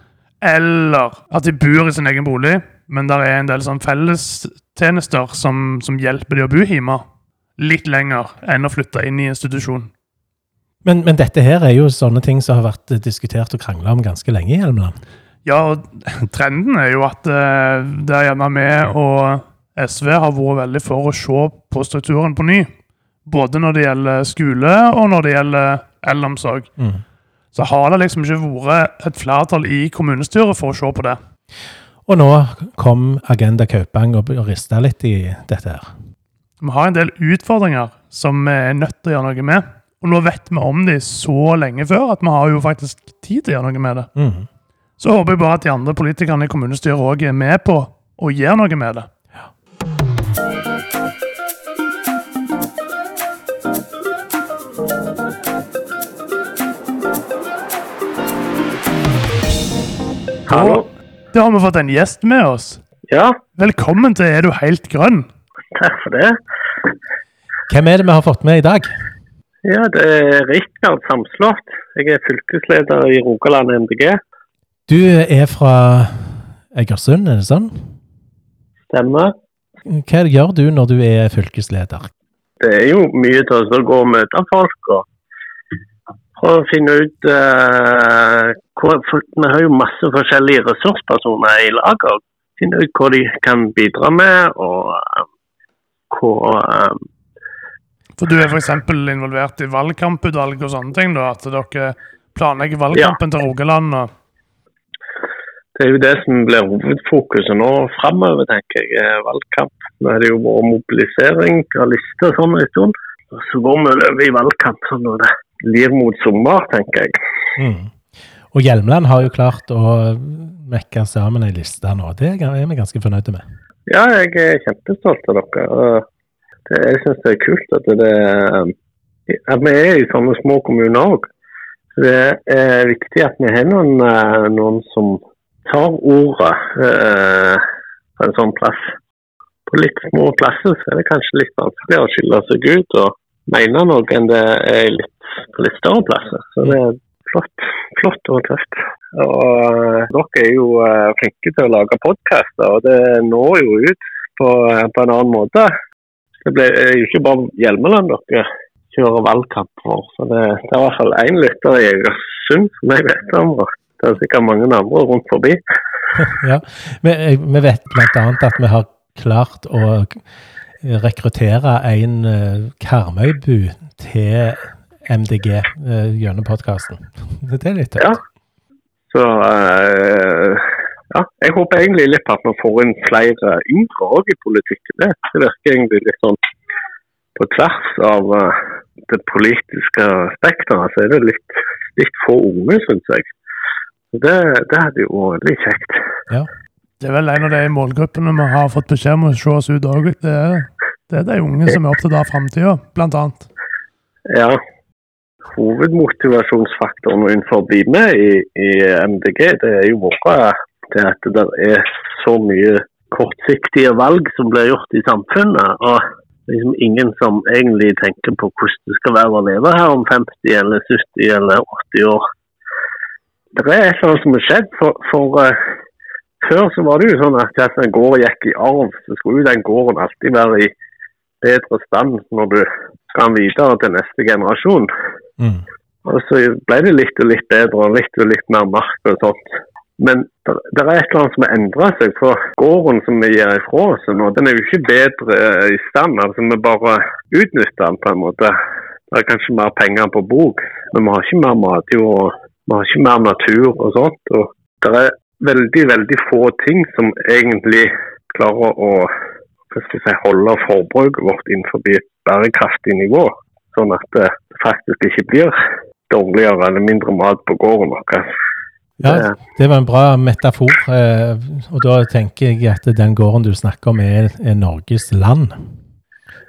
Eller at de bor i sin egen bolig, men der er en del sånn fellestjenester som, som hjelper de å bo hjemme litt lenger enn å flytte inn i institusjon. Men, men dette her er jo sånne ting som har vært diskutert og krangla om ganske lenge i Hjelmeland. Ja, og trenden er jo at eh, det er gjerne vi og SV har vært veldig for å se på strukturen på ny. Både når det gjelder skole, og når det gjelder eldreomsorg. Mm. Så har det liksom ikke vært et flertall i kommunestyret for å se på det. Og nå kom Agenda Kaupang og rista litt i dette her. Vi har en del utfordringer som vi er nødt til å gjøre noe med. Og nå vet vi om de så lenge før at vi har jo faktisk tid til å gjøre noe med det. Mm. Så håper jeg bare at de andre politikerne i kommunestyret òg er med på å gjøre noe med det. Hallo. Da har vi fått en gjest med oss. Ja, Velkommen til Er du helt grønn? takk for det. Hvem er det vi har fått med i dag? Ja, det er Rikard Samslott. Jeg er fylkesleder i Rogaland MDG. Du er fra Egersund, er det sånn? Stemmer. Hva gjør du når du er fylkesleder? Det er jo mye til å gå og møte folk og prøve å finne ut eh, hvor, for, Vi har jo masse forskjellige ressurspersoner i laget. Finne ut hva de kan bidra med, og eh, hva eh, For du er f.eks. involvert i valgkamputvalg og sånne ting? da, At dere planlegger valgkampen til Rogaland? og Det er jo det som blir hovedfokuset nå framover, tenker jeg. er Valgkamp. Nå er det jo vært mobilisering av lister og sånn en stund. Og så går vi over i valgkamp sånn og det lir mot sommer, tenker jeg. Mm. Og Hjelmeland har jo klart å mekke sammen ei liste nå. Det er vi ganske fornøyde med. Ja, jeg er kjempestolt av dere. Det, jeg syns det er kult at, det, at vi er i sånne små kommuner òg. Det er viktig at vi har noen, eh, noen som tar ordet eh, på en sånn plass. På litt små plasser så er det kanskje litt vanskeligere å skille seg ut og mene noe enn det er litt, på litt større plasser. Så det er flott, flott og tøft. Og eh, dere er jo eh, flinke til å lage podkaster, og det når jo ut på, eh, på en annen måte. Det ble er jo ikke bare Hjelmeland dere kjører valgkamp for. Så det, det er i hvert fall én lytter i Egersund som jeg vet om. og Det er sikkert mange andre rundt forbi. Ja, vi, vi vet bl.a. at vi har klart å rekruttere en Karmøybu til MDG uh, gjennom podkasten. Det er litt tøft. Ja. Så uh, ja, jeg håper egentlig litt på at vi får inn flere yngre òg i politikken. Det, det virker egentlig litt sånn på tvers av uh, det politiske spekteret, så er det litt, litt få unge, syns jeg. Det, det hadde jo vært veldig kjekt. Ja. Det er vel en av de målgruppene vi har fått beskjed om å se oss ut òg. Det, er- det er de unge som er opptatt av framtida, blant annet. Ja. Hovedmotivasjonsfaktoren innenfor meg i, i MDG, det er jo vært det at det er så mye kortsiktige valg som blir gjort i samfunnet. og liksom ingen som egentlig tenker på hvordan det skal være å leve her om 50 eller 70 eller 80 år. Det er et eller annet som har skjedd. For, for uh, før så var det jo sånn at hvis en gård gikk i arv, så skulle jo den gården alltid være i bedre stand når du den videre til neste generasjon. Mm. Og så ble det litt og litt bedre og litt og litt mer mark og sånt. Men det er et eller annet som har endra seg. For gården som vi gir ifra oss nå, den er jo ikke bedre i stand. altså Vi bare utnytter den på en måte. Det er kanskje mer penger på bok, men vi har ikke mer matjord vi har ikke mer natur og sånt. Og det er veldig, veldig få ting som egentlig klarer å si, holde forbruket vårt innenfor et bærekraftig nivå. Sånn at det faktisk ikke blir dårligere eller mindre mat på gården vår. Ja, det var en bra metafor. eh, Og da tenker jeg at den gården du snakker om, er, er Norges land.